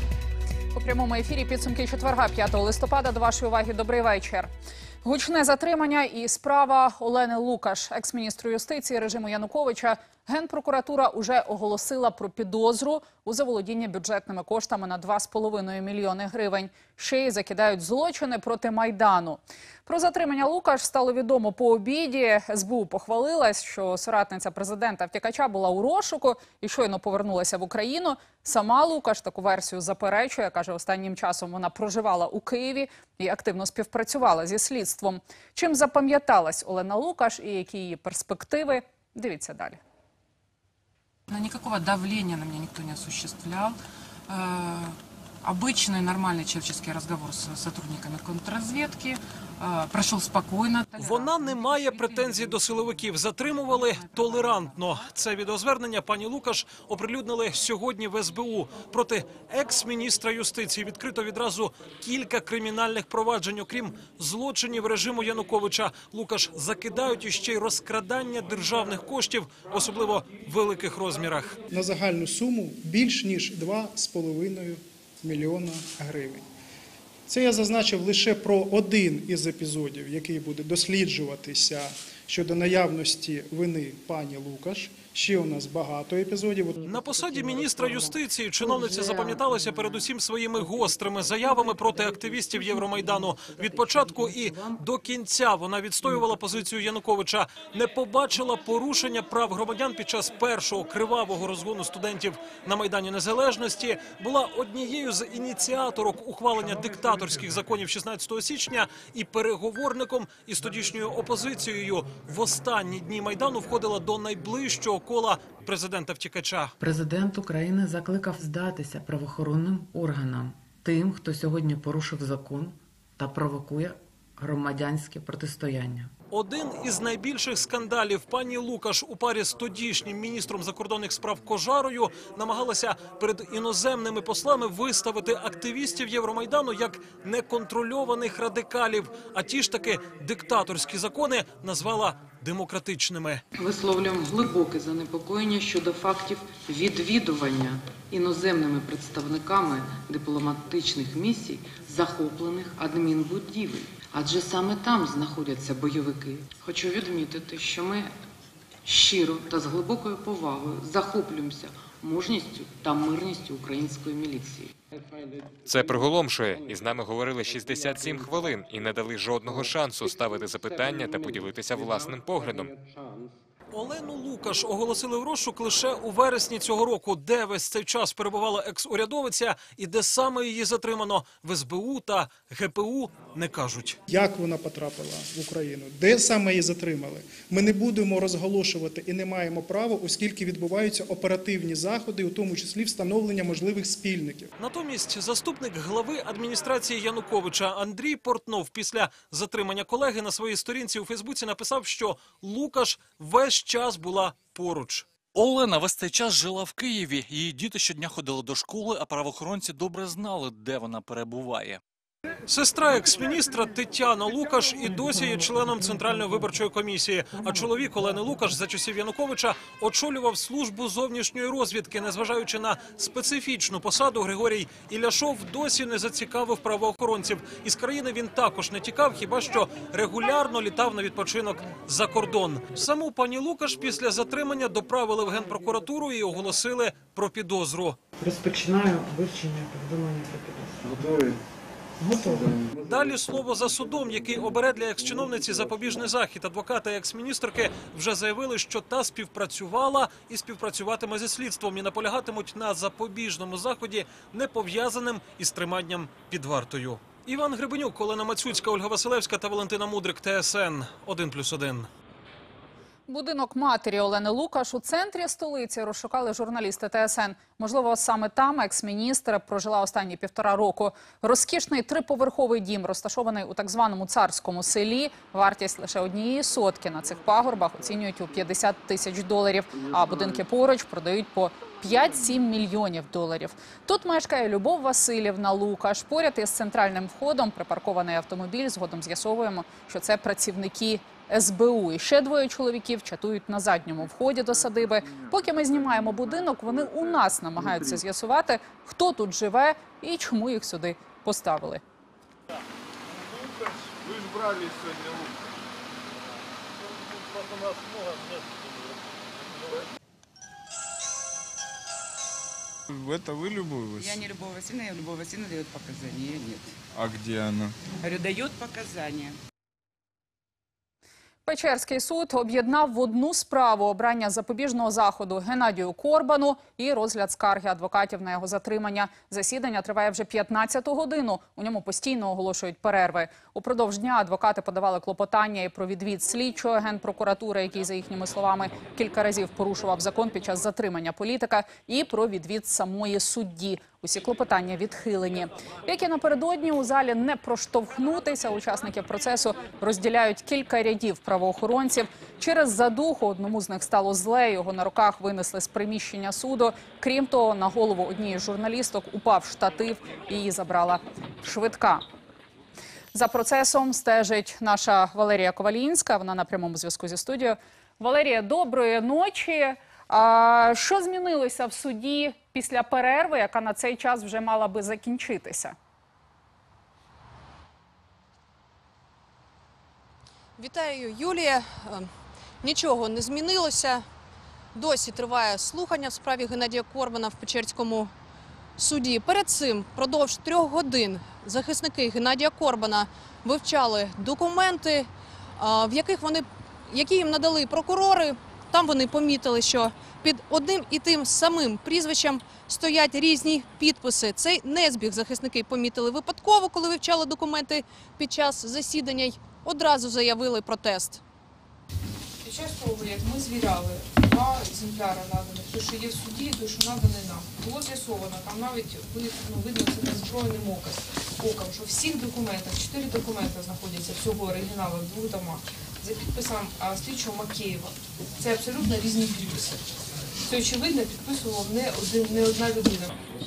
У прямому ефірі підсумки четверга, 5 листопада. До вашої уваги добрий вечір. Гучне затримання і справа Олени Лукаш, екс-міністру юстиції режиму Януковича. Генпрокуратура уже оголосила про підозру у заволодінні бюджетними коштами на 2,5 мільйони гривень. Ще й закидають злочини проти майдану. Про затримання Лукаш стало відомо по обіді. СБУ похвалилась, що соратниця президента втікача була у розшуку і щойно повернулася в Україну. Сама Лукаш таку версію заперечує. каже, останнім часом вона проживала у Києві і активно співпрацювала зі слідством. Чим запам'яталась Олена Лукаш і які її перспективи? Дивіться далі. Но никакого давления на меня никто не осуществлял. Э, обычный нормальный человеческий разговор с сотрудниками контрразведки – э, прошел спокойно. Вона не має претензій до силовиків. Затримували толерантно. Це відеозвернення пані Лукаш оприлюднили сьогодні в СБУ проти екс-міністра юстиції. Відкрито відразу кілька кримінальних проваджень. Окрім злочинів режиму Януковича, Лукаш закидають іще й розкрадання державних коштів, особливо в великих розмірах. на загальну суму більш ніж 2,5 мільйона гривень. Це я зазначив лише про один із епізодів, який буде досліджуватися щодо наявності вини пані Лукаш. Ще у нас багато епізодів. На посаді міністра юстиції чиновниця запам'яталася передусім своїми гострими заявами проти активістів Євромайдану. Від початку і до кінця вона відстоювала позицію Януковича, не побачила порушення прав громадян під час першого кривавого розгону студентів на майдані Незалежності. Була однією з ініціаторок ухвалення диктаторських законів 16 січня і переговорником із тодішньою опозицією. В останні дні майдану входила до найближчого кола президента втікача. Президент України закликав здатися правоохоронним органам тим, хто сьогодні порушив закон та провокує громадянське протистояння. Один із найбільших скандалів пані Лукаш у парі з тодішнім міністром закордонних справ Кожарою намагалася перед іноземними послами виставити активістів Євромайдану як неконтрольованих радикалів. А ті ж таки диктаторські закони назвала демократичними. Висловлюємо глибоке занепокоєння щодо фактів відвідування іноземними представниками дипломатичних місій захоплених адмінбудівель. Адже саме там знаходяться бойовики. Хочу відмітити, що ми щиро та з глибокою повагою захоплюємося мужністю та мирністю української міліції. Це приголомшує. І з нами говорили 67 хвилин і не дали жодного шансу ставити запитання та поділитися власним поглядом. Олену Лукаш оголосили в розшук лише у вересні цього року, де весь цей час перебувала екс-урядовиця і де саме її затримано в СБУ та ГПУ не кажуть. Як вона потрапила в Україну, де саме її затримали, ми не будемо розголошувати і не маємо права, оскільки відбуваються оперативні заходи, у тому числі встановлення можливих спільників. Натомість заступник глави адміністрації Януковича Андрій Портнов після затримання колеги на своїй сторінці у Фейсбуці написав, що Лукаш весь час була поруч. Олена весь цей час жила в Києві. Її діти щодня ходили до школи, а правоохоронці добре знали, де вона перебуває. Сестра екс-міністра Тетяна Лукаш і досі є членом центральної виборчої комісії. А чоловік Олени Лукаш за часів Януковича очолював службу зовнішньої розвідки, незважаючи на специфічну посаду. Григорій Іляшов досі не зацікавив правоохоронців. Із країни він також не тікав, хіба що регулярно літав на відпочинок за кордон. Саму пані Лукаш після затримання доправили в генпрокуратуру і оголосили про підозру. Розпочинаю вивчення повідомлення про підозру. Далі слово за судом, який обере для екс-чиновниці запобіжний захід. Адвокати екс-міністерки вже заявили, що та співпрацювала і співпрацюватиме зі слідством і наполягатимуть на запобіжному заході, не пов'язаним із триманням під вартою. Іван Гребенюк, Олена Мацюцька, Ольга Василевська та Валентина Мудрик. ТСН 1+,1. Будинок матері Олени Лукаш у центрі столиці розшукали журналісти ТСН. Можливо, саме там екс-міністр прожила останні півтора року. Розкішний триповерховий дім, розташований у так званому царському селі. Вартість лише однієї сотки на цих пагорбах оцінюють у 50 тисяч доларів. А будинки поруч продають по 5-7 мільйонів доларів. Тут мешкає Любов Васильівна Лукаш. Поряд із центральним входом припаркований автомобіль. Згодом з'ясовуємо, що це працівники СБУ. І ще двоє чоловіків чатують на задньому вході до садиби. Поки ми знімаємо будинок, вони у нас намагаються з'ясувати, хто тут живе і чому їх сюди поставили. Это вы Любовь Васильевна? Я не Любовь Васильевна, я Любовь Васильевна дает показания, нет. А где она? Говорю, дает показания. Печерський суд об'єднав в одну справу обрання запобіжного заходу Геннадію Корбану і розгляд скарги адвокатів на його затримання. Засідання триває вже 15-ту годину. У ньому постійно оголошують перерви. Упродовж дня адвокати подавали клопотання і про відвід слідчого генпрокуратури, який, за їхніми словами, кілька разів порушував закон під час затримання політика, і про відвід самої судді. Усі клопотання відхилені. Як і напередодні у залі не проштовхнутися, учасників процесу розділяють кілька рядів правоохоронців. Через задуху одному з них стало зле. Його на руках винесли з приміщення суду. Крім того, на голову однієї журналісток упав штатив. і Її забрала швидка. За процесом стежить наша Валерія Ковалінська. Вона на прямому зв'язку зі студією. Валерія, доброї ночі. А, що змінилося в суді після перерви, яка на цей час вже мала би закінчитися? Вітаю, Юлія. Е, Нічого не змінилося. Досі триває слухання в справі Геннадія Корбана в Печерському суді. Перед цим продовж трьох годин захисники Геннадія Корбана вивчали документи, е, в яких вони які їм надали прокурори. Там вони помітили, що під одним і тим самим прізвищем стоять різні підписи. Цей незбіг захисники помітили випадково, коли вивчали документи під час засідання й одразу заявили протест. Під час того, як ми звіряли два екземпляри наданих, той, що є в суді, і той, що наданий нам, було з'ясовано, там навіть ну, видно це незброєним оком, що всіх документах, чотири документи знаходяться всього оригіналу в двох домах, за підписом слідчого Макеєва. Це абсолютно різні підписи. Це очевидно підписував не один, не одна людина.